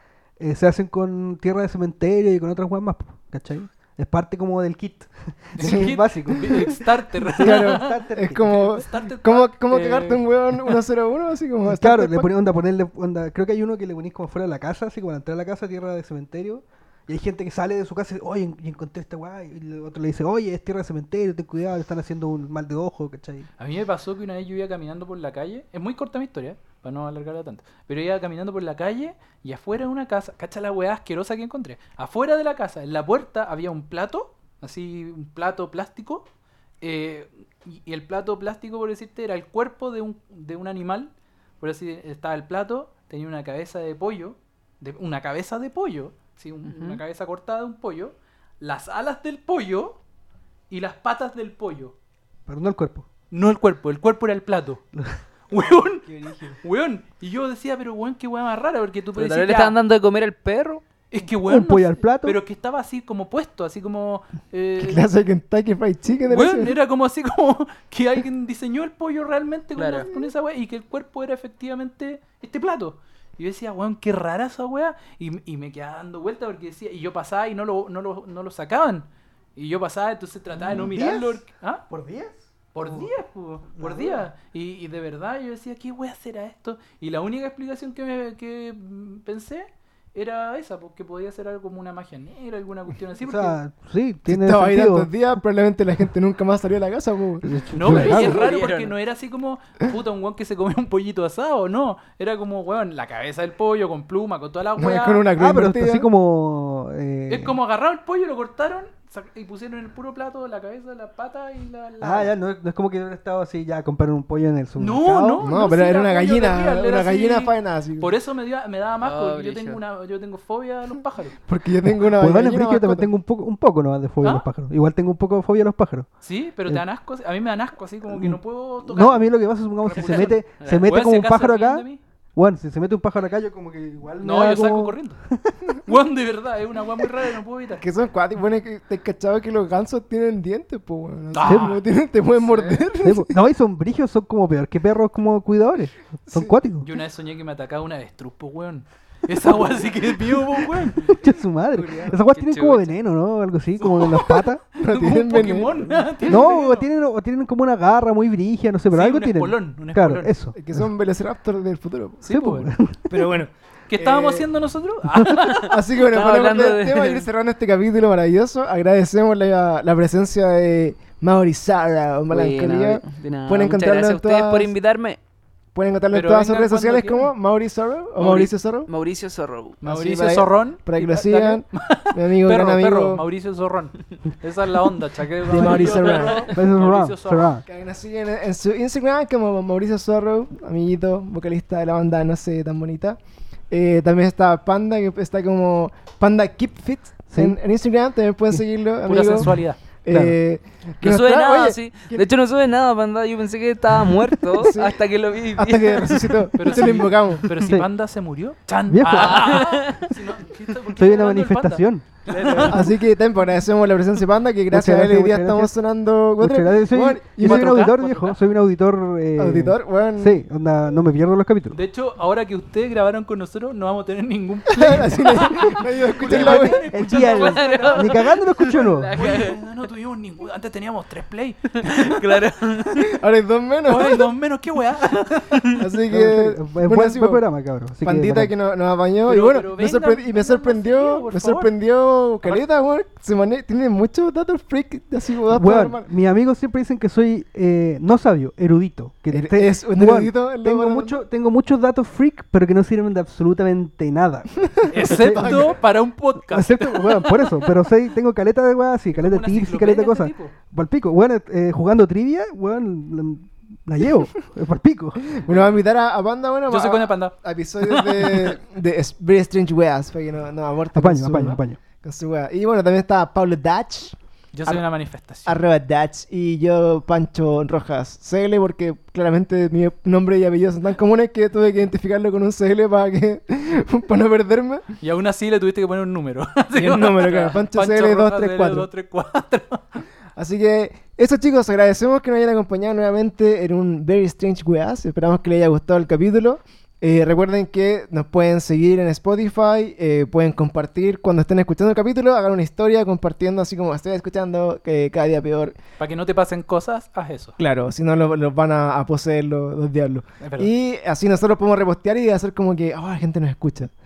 eh, se hacen con tierra de cementerio y con otras huevas más, ¿cachai? Es parte como del kit. Sí, básico. Starter. Claro, Starter es como... Starter ¿Cómo, pack, cómo eh, cagarte un hueón 101? Así como... Claro, le ponen onda, ponerle onda, creo que hay uno que le ponís como fuera de la casa, así como al entrar a la casa, tierra de cementerio, y hay gente que sale de su casa y dice, oye, encontré esta weá, y el otro le dice, oye, es tierra de cementerio, ten cuidado, le están haciendo un mal de ojo, ¿cachai? A mí me pasó que una vez yo iba caminando por la calle, es muy corta mi historia, para no alargarla tanto, pero iba caminando por la calle y afuera de una casa, cacha la weá asquerosa que encontré, afuera de la casa, en la puerta había un plato, así un plato plástico, eh, y, y el plato plástico, por decirte, era el cuerpo de un, de un animal, por así estaba el plato, tenía una cabeza de pollo, de, una cabeza de pollo, sí, un- una cabeza cortada de un pollo, las alas del pollo y las patas del pollo. Pero no el cuerpo. No el cuerpo, el cuerpo era el plato. weón, weón. Y yo decía, pero weón, qué weón más rara, porque tú pero decir, le estaban dando de comer al perro. es que weón. un pollo no al plato. Pero que estaba así como puesto, así como. eh, ¿Qué clase de Kentucky Fried Chicken? era weón, era como así como que alguien diseñó el pollo realmente con, Claro. la- con esa weá y que el cuerpo era efectivamente este plato. Y yo decía, weón, qué rara esa weá. Y, y me quedaba dando vuelta porque decía, y yo pasaba y no lo, no lo, no lo sacaban. Y yo pasaba, entonces trataba de no mirarlo. ¿Ah? ¿Por días? Por Oh. día, po, por día. Y, y de verdad yo decía, ¿qué voy a hacer a esto? Y la única explicación que, me- que mm, pensé era esa, porque podía ser algo como una magia negra, alguna cuestión así. o porque- sea, sí, Si tiene estaba ahí sentido. tantos días, probablemente la gente nunca más salió de la casa. po. No, pero es raro porque no era así como, puta, un weón que se come un pollito asado, no. Era como, weón, la cabeza del pollo con pluma, con toda la No, weá. con una cruz Ah, pero así como... eh, Es como agarraron el pollo, lo cortaron y pusieron en el puro plato la cabeza, la pata y la... la- Ah, ya, no, es- no es como que hubiera estado así, ya, comprar un pollo en el No, supermercado. no. No, pero sí, era una gallina, real, era una así- gallina faena así. Por eso me, dio- me daba más, Oh, porque yo tengo, una, yo tengo fobia a los pájaros. Porque yo tengo una Pues porque yo también tengo un poco, un poco nomás de fobia a ¿Ah? los pájaros. Igual tengo un poco de fobia a los pájaros. Sí, pero te dan asco. A mí me dan asco, así como que no puedo tocar. No, a mí lo que pasa es, supongamos, si se mete, se mete Weón, como un pájaro acá, de mí. Bueno, si se mete un pájaro acá, yo como que igual No, yo salgo como- corriendo. Weón, de verdad, es una weá muy rara y no puedo evitar. Que son cuáticos. Bueno, es que te cachado que los gansos tienen dientes, pues, bueno. Ah. Pues, tienen- te pueden morder. Sí, po. No, y son brigios, son como peor que perros como cuidadores. Son Sí. cuáticos. Yo una vez soñé que me atacaba una avestruz, po, weón. Esa weá sí que es mío, po, weón. Su madre. Culiao. Esas guas Qué tienen como chucha. veneno, ¿no? Algo así, como en las patas. Como tienen un veneno. Pokémon. Tiene No, veneno. tienen, o tienen como una garra muy brigia, no sé, pero Sí, algo un tienen. espolón, un claro, espolón. eso. Es que son velociraptors del futuro. Sí, Sí, po, po. weón. Pero bueno. ¿Qué estábamos Eh, haciendo nosotros? Así que bueno, para hablando de- tema y ir cerrando este capítulo maravilloso, agradecemos la, la presencia de Mauri Sara Melancolía. De nada, Pueden muchas encontrarlo gracias en a ustedes por invitarme. Pueden encontrarlo en Pero todas sus redes sociales quieran. como Mauri Sorrow o Mauri- Mauricio Sorrow. Mauricio Zorro. Mauricio para- Zorrón. Para que lo sigan. Mi amigo, Perro, gran perro, amigo. Mauricio Zorrón. Esa es la onda, chaqueta. De Mauricio Zorrón. Mauricio Zorrón. Que nos siguen en, en su Instagram como Mauricio Sorrow, amiguito, vocalista de la banda no sé tan bonita. Eh, también está Panda, que está como Panda Keep Fit Sí. en, en Instagram. También pueden seguirlo, Pura amigo. sensualidad. Eh, que No sube está- nada, oye, sí. De hecho, no sube nada, panda. Yo pensé que estaba muerto Sí. hasta que lo vi. Hasta que resucitó. Pero se lo invocamos. Pero si Sí. Panda se murió. ¡Chan! Viejo. Ah. Si no, ¿qué está- por qué Soy está una hablando del Panda? manifestación. Así que también agradecemos la presencia de Panda, que gracias a él hoy día gracias, estamos sonando gracias. Soy, Bueno, y yo soy un 4K, auditor, 4K. viejo. Soy un auditor. eh, auditor, bueno. Sí, onda, no me pierdo los capítulos. De hecho, ahora que ustedes grabaron con nosotros, no vamos a tener ningún Así escuchar la. El día, Claro. ni cagando lo escucho no. Oye, no, no tuvimos ningún. Antes teníamos tres play. Claro. Ahora hay dos menos. Ahora hay dos menos, qué weá. Así que. Es bueno, buen, así, buen pues, programa, cabrón. Así Pandita que nos, nos apañó. Pero- y bueno, me vengan, y me sorprendió. me favor. sorprendió caleta, weón. Tiene muchos datos freak, así, weón. Weón, mis amigos siempre dicen que soy eh, no sabio, erudito. Que Er- te- es un weón, erudito tengo, mucho, tengo muchos datos freak, pero que no sirven de absolutamente nada. Excepto para un podcast. Excepto, weón, por eso. Pero sé, tengo caleta de weas, sí, caleta de tips y caleta de cosas. este. Palpico, weón, eh, jugando trivia, weón, la, llevo. Es palpico. Bueno, vamos a invitar a, a Panda, bueno, Yo soy a- Coña Panda. a episodios de, Very Strange Weas, para que no, no aborte con Apaño, apaño, apaño. Con su wea. Y bueno, también está Pablo Dutch, Yo soy Ar- una manifestación. arroba Dutch, y yo, Pancho Rojas, CL, porque claramente mi nombre y apellido son tan comunes que tuve que identificarlo con un CL para que para no perderme. Y aún así le tuviste que poner un número. Y como- número, claro, Pancho CL Rojas 234. 234. Así que, eso chicos, agradecemos que nos hayan acompañado nuevamente en un Very Strange Weas. Esperamos que les haya gustado el capítulo. Eh, recuerden que nos pueden seguir en Spotify, eh, pueden compartir cuando estén escuchando el capítulo, hagan una historia compartiendo así como estoy escuchando, que cada día peor. Para que no te pasen cosas, haz eso. Claro, si no lo- los van a, a poseer los, los diablos. Y así nosotros podemos repostear y hacer como que, oh, la gente nos escucha.